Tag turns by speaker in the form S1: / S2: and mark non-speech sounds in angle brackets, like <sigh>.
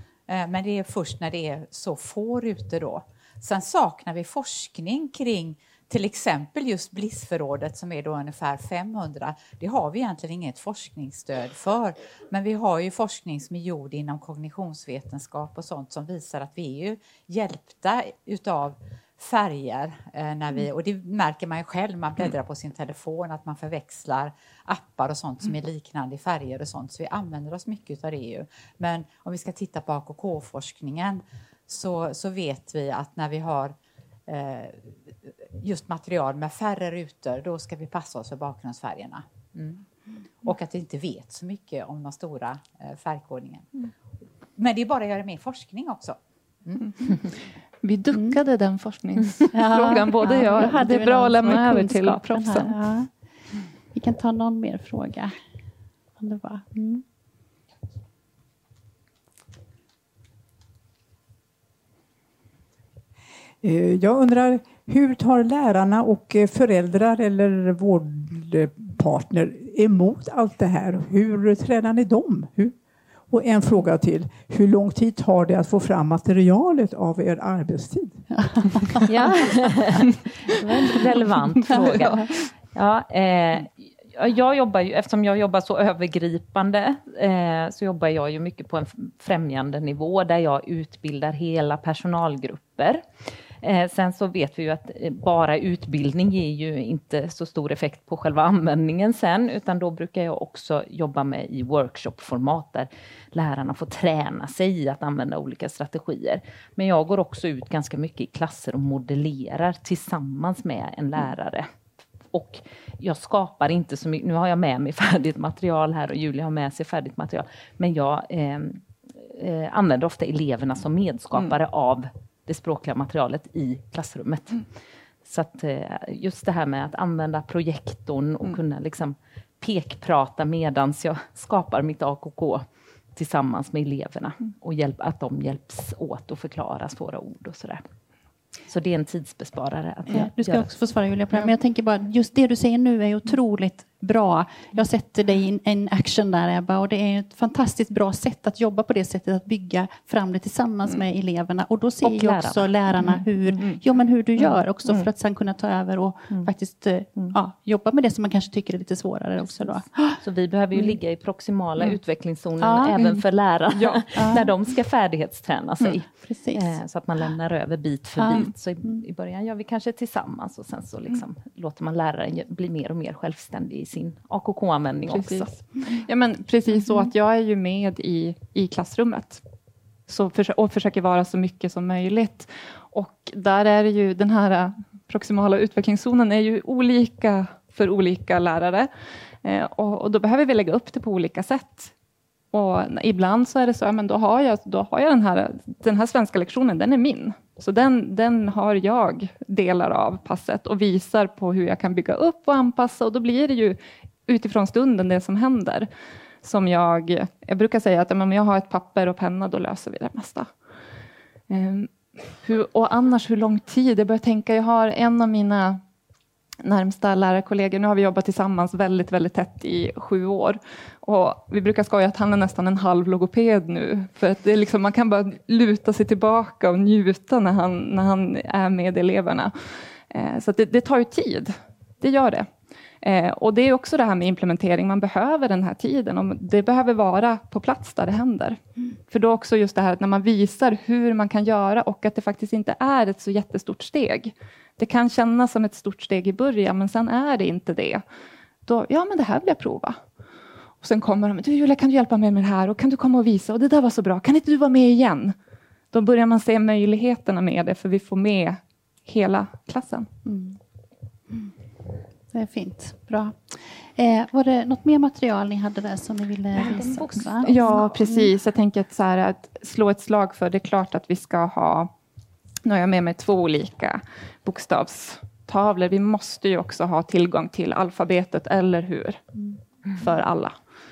S1: Eh, men det är först när det är så få rutor då. Sen saknar vi forskning kring till exempel just Blissförrådet som är då ungefär 500. Det har vi egentligen inget forskningsstöd för. Men vi har ju forskning som är gjord inom kognitionsvetenskap och sånt som visar att vi är ju hjälpta utav färger. Eh, när vi, och det märker man ju själv, man bläddrar på sin telefon, att man förväxlar appar och sånt som är liknande i färger och sånt. Så vi använder oss mycket av det ju. Men om vi ska titta på AKK-forskningen så, så vet vi att när vi har eh, just material med färre rutor, då ska vi passa oss för bakgrundsfärgerna. Mm. Och att vi inte vet så mycket om den stora eh, färgkodningen. Mm. Men det är bara att göra mer forskning också. Mm. <laughs>
S2: Vi duckade mm. den forskningsfrågan, <laughs> ja, både ja, jag. Det är bra att lämna över till proffsen. Ja.
S3: Vi kan ta någon mer fråga. Mm.
S4: Eh, jag undrar, hur tar lärarna och eh, föräldrar eller vårdpartner emot allt det här? Hur tränar ni dem? Hur, och en fråga till. Hur lång tid tar det att få fram materialet av er arbetstid? <laughs>
S5: ja, det var en relevant <laughs> fråga. Ja, eh, jag jobbar ju, eftersom jag jobbar så övergripande, eh, så jobbar jag ju mycket på en främjande nivå där jag utbildar hela personalgrupper. Eh, sen så vet vi ju att eh, bara utbildning ger ju inte så stor effekt på själva användningen sen, utan då brukar jag också jobba med i workshopformat där lärarna får träna sig i att använda olika strategier. Men jag går också ut ganska mycket i klasser och modellerar tillsammans med en lärare. Och jag skapar inte så mycket, nu har jag med mig <laughs> färdigt material här och Julia har med sig färdigt material, men jag eh, eh, använder ofta eleverna som medskapare mm. av det språkliga materialet i klassrummet. Mm. Så att eh, just det här med att använda projektorn och mm. kunna liksom pekprata medans jag skapar mitt AKK tillsammans med eleverna mm. och hjälp, att de hjälps åt att förklara svåra ord och sådär. Så det är en tidsbesparare. Att
S3: ja, du ska också få svara Julia på det, men jag tänker bara just det du säger nu är otroligt bra. Jag sätter dig in en action där Ebba och det är ett fantastiskt bra sätt att jobba på det sättet att bygga fram det tillsammans mm. med eleverna och då ser och ju lärarna. också lärarna mm. hur, mm. ja, men hur du mm. gör också mm. för att sen kunna ta över och faktiskt eh, ja, jobba med det som man kanske tycker är lite svårare också. Då.
S5: Så vi behöver ju ligga i proximala utvecklingszonen ja. även för lärarna ja. <laughs> när de ska färdighetsträna sig. Eh, så att man lämnar över bit för bit. Så i, i, början gör vi kanske tillsammans och sen så liksom låter man läraren bli mer och mer självständig sin AKK-användning också.
S2: Ja, men precis så att jag är ju med i, i klassrummet. så och försöker vara så mycket som möjligt. Och där är det ju den här proximala utvecklingszonen är ju olika för olika lärare. Eh, och, och, då behöver vi lägga upp det på olika sätt. Och ibland så är det så, men då har jag, då har jag den här, den här svenska lektionen, den är min. Så den, den har jag delar av passet och visar på hur jag kan bygga upp och anpassa och då blir det ju utifrån stunden det som händer. Som jag, jag brukar säga att om jag har ett papper och penna, då löser vi det mesta. Um, hur, och annars hur lång tid? Jag börjar tänka, jag har en av mina närmsta lärarkollegor. Nu har vi jobbat tillsammans väldigt, väldigt tätt i sju år. Och vi brukar skoja att han är nästan en halv logoped nu. För att det är liksom, man kan bara luta sig tillbaka och njuta när han, när han är med eleverna. Eh, så det, det, tar ju tid. Det gör det. Eh, och det är också det här med implementering. Man behöver den här tiden och det behöver vara på plats där det händer. Mm. För då också just det här att när man visar hur man kan göra och att det faktiskt inte är ett så jättestort steg. Det kan kännas som ett stort steg i början, men sen är det inte det. Då, ja, men det här vill jag prova. Och sen kommer de, du Julia, kan du hjälpa mig med det här? Och kan du komma och visa? Och det där var så bra, kan inte du vara med igen? Då börjar man se möjligheterna med det, för vi får med hela klassen. Mm.
S3: Det är fint, bra. Eh, var det något mer material ni hade där som ni ville visa?
S2: Ja, precis. Jag tänker att, så här, att slå ett slag för, det är klart att vi ska ha nu har jag med mig två olika bokstavstavlor. Vi måste ju också ha tillgång till alfabetet, eller hur? För alla.